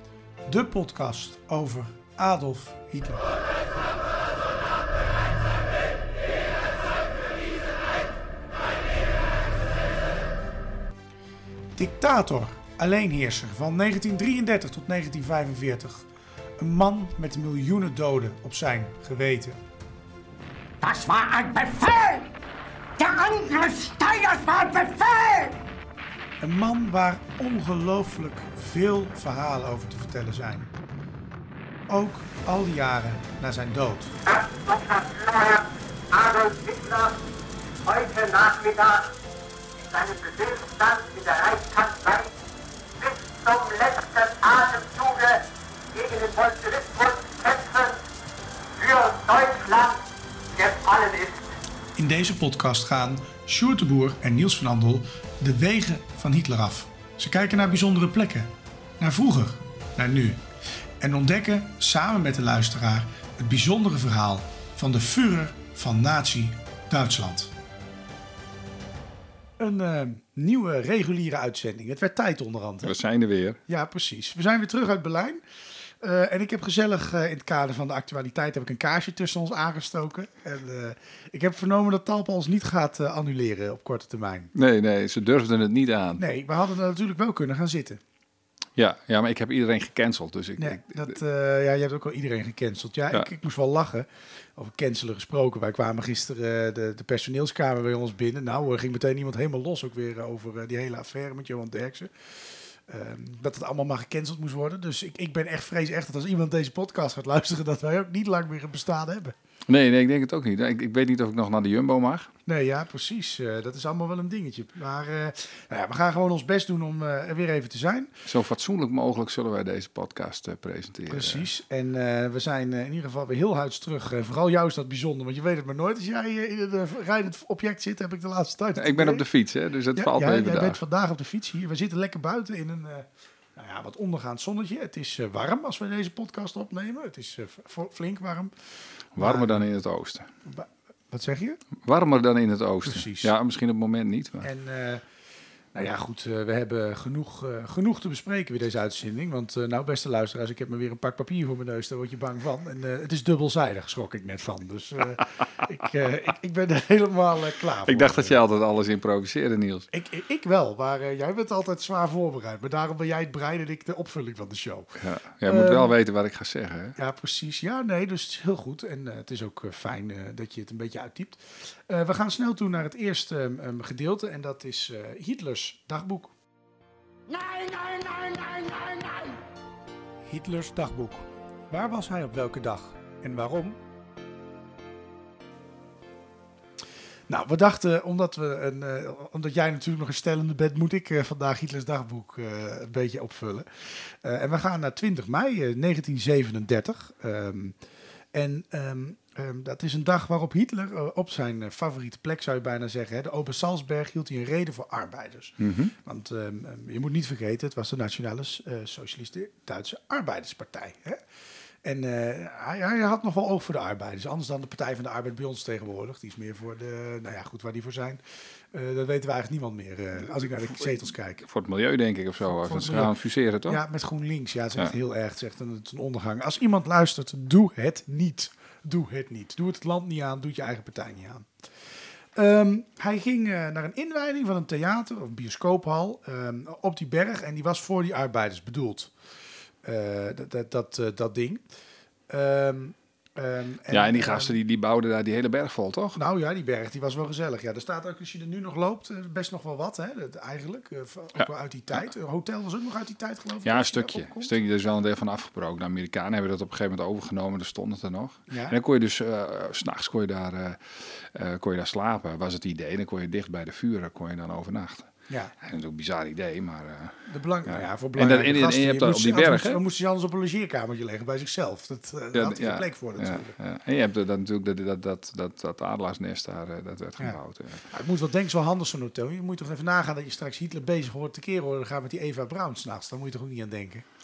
De podcast over Adolf Hitler. Dictator, alleenheerser van 1933 tot 1945. Een man met miljoenen doden op zijn geweten. Das war ein Befehl! Der Angriff Steiners war ein Befehl! Een man waar ongelooflijk veel verhalen over te vertellen zijn. Ook al die jaren na zijn dood. Adolf Hitler heute Nachmittag in seinem Befehlsstand in der Reichskanzlei bis zum letzten Atemzuge gegen den Bolschewismus kämpfen für Deutschland gefallen ist. In deze podcast gaan Sjoerd de Boer en Niels van Andel de wegen van Hitler af. Ze kijken naar bijzondere plekken, naar vroeger, naar nu. En ontdekken samen met de luisteraar het bijzondere verhaal van de Führer van Nazi-Duitsland. Een eh, nieuwe reguliere uitzending. Het werd tijd onderhand. hè? We zijn er weer. Ja, precies. We zijn weer terug uit Berlijn. Eh, en ik heb gezellig eh, in het kader van de actualiteit heb ik een kaarsje tussen ons aangestoken. En eh, ik heb vernomen dat Talpa ons niet gaat annuleren op korte termijn. Nee, nee, ze durfden het niet aan. Nee, we hadden er natuurlijk wel kunnen gaan zitten. Ja, ja, maar ik heb iedereen gecanceld. Dus ik, Nee, ik- dat, ja, je hebt ook al iedereen gecanceld. Ja, Ja. Ik, ik moest wel lachen. Over cancelen gesproken. Wij kwamen gisteren de, de personeelskamer bij ons binnen. Nou, er ging meteen iemand helemaal los ook weer over die hele affaire met Johan Derksen. Ehm, dat het allemaal maar gecanceld moest worden. Dus ik, ik ben echt vrees echt dat als iemand deze podcast gaat luisteren... dat wij ook niet lang meer een bestaan hebben. Nee, nee, ik denk het ook niet. Ik, ik weet niet of ik nog naar de Jumbo mag. Nee, ja, precies. Eh, dat is allemaal wel een dingetje. Maar eh, nou ja, we gaan gewoon ons best doen om eh, er weer even te zijn. Zo fatsoenlijk mogelijk zullen wij deze podcast presenteren. Precies. En we zijn in ieder geval weer heel huids terug. Vooral jou is dat bijzonder, want je weet het maar nooit. Als jij in een eh, rijdend object zit, heb ik de laatste tijd. Ik ben op de fiets, hè, dus het ja, valt ja, me jij even bent vandaag op de fiets hier. We zitten lekker buiten in een nou ja, wat ondergaand zonnetje. Het is warm als we deze podcast opnemen. Het is flink warm. Warmer dan in het oosten. Wat zeg je? Warmer dan in het oosten. Precies. Ja, misschien op het moment niet. Maar... En eh, nou ja, goed, eh, we hebben genoeg, eh, genoeg te bespreken weer deze uitzending. Want eh, nou, beste luisteraars, ik heb me weer een pak papier voor mijn neus. Daar word je bang van. En het is dubbelzijdig, schrok ik net van. Dus ik, ik, ik ben er helemaal klaar voor. Ik dacht dat je altijd alles improviseerde, Niels. Ik, ik, ik wel, maar jij bent altijd zwaar voorbereid. Maar daarom ben jij het brein en ik de opvulling van de show. Ja. Jij moet Ehm, wel weten wat ik ga zeggen. Hè? Ja, precies. Ja, nee, dus het is heel goed. En het is ook fijn dat je het een beetje uittypt. Eh, we gaan snel toe naar het eerste ehm, gedeelte. En dat is eh, Hitlers dagboek. Nein, nein, nein, nein, nein, nein! Hitlers dagboek. Waar was hij op welke dag en waarom? Nou, we dachten, omdat, we een, eh, omdat jij natuurlijk nog een stellende bent, moet ik eh, vandaag Hitlers dagboek eh, een beetje opvullen. Eh, en we gaan naar 20 mei eh, 1937. Ehm, en ehm, ehm, dat is een dag waarop Hitler eh, op zijn eh, favoriete plek, zou je bijna zeggen, hè, de Open Salzberg, hield hij een reden voor arbeiders. Mhm. Want ehm, ehm, je moet niet vergeten, het was de Nationale eh, Socialistische Duitse Arbeiderspartij. Hè? En hij, hij had nog wel oog voor de arbeiders. Anders dan de Partij van de Arbeid bij ons tegenwoordig. Die is meer voor de, nou ja, goed waar die voor zijn. dat weten we eigenlijk niemand meer. als ik naar de zetels kijk. Voor het milieu, denk ik, of zo. Als ze gaan fuseren, toch? Ja, met GroenLinks. Ja, het is echt Ja. heel erg. Het is echt een, het is een ondergang. Als iemand luistert, doe het niet. Doe het niet. Doe het land niet aan. Doe het je eigen partij niet aan. Ehm, hij ging eh, naar een inwijding van een theater of bioscoophal ehm, op die berg. En die was voor die arbeiders bedoeld. Eh, dat, dat, dat, eh, dat ding. Ehm, Ja, en die gasten die, die bouwden daar die hele berg vol, toch? nou ja, die berg die was wel gezellig. Ja, er staat ook, als je er nu nog loopt, eh, best nog wel wat, hè, dat, eigenlijk. eh, ook Ja. wel uit die tijd. Een hotel was ook nog uit die tijd, geloof ik. Ja, een stukje. Een stukje. Er is wel een deel van afgebroken. De Amerikanen hebben dat op een gegeven moment overgenomen. Er stond het er nog. Ja. En dan kon je dus, s s'nachts kon je, daar, eh, kon je daar slapen, was het idee. Dan kon je dicht bij de vuren kon je dan overnachten. Ja, Ja, dat is ook een bizar idee, maar... eh, de belang, Ja. nou ja, voor En belangrijke dat- en- en gasten. je hebt moest- op die berg? Dan moest hij anders op een logeerkamertje leggen bij zichzelf. Dat, eh daar had hij ja, geen plek voor ja, natuurlijk. ja. En je hebt dat natuurlijk dat, dat, dat, dat, dat adelaarsnest daar, eh, dat werd Ja. gebouwd. ik moet wel denken, zo handig zo'n hotel. Je moet toch even nagaan dat je straks Hitler bezig hoort te keren horen gaan met die Eva Braun s'nachts. Daar moet je toch ook niet aan denken.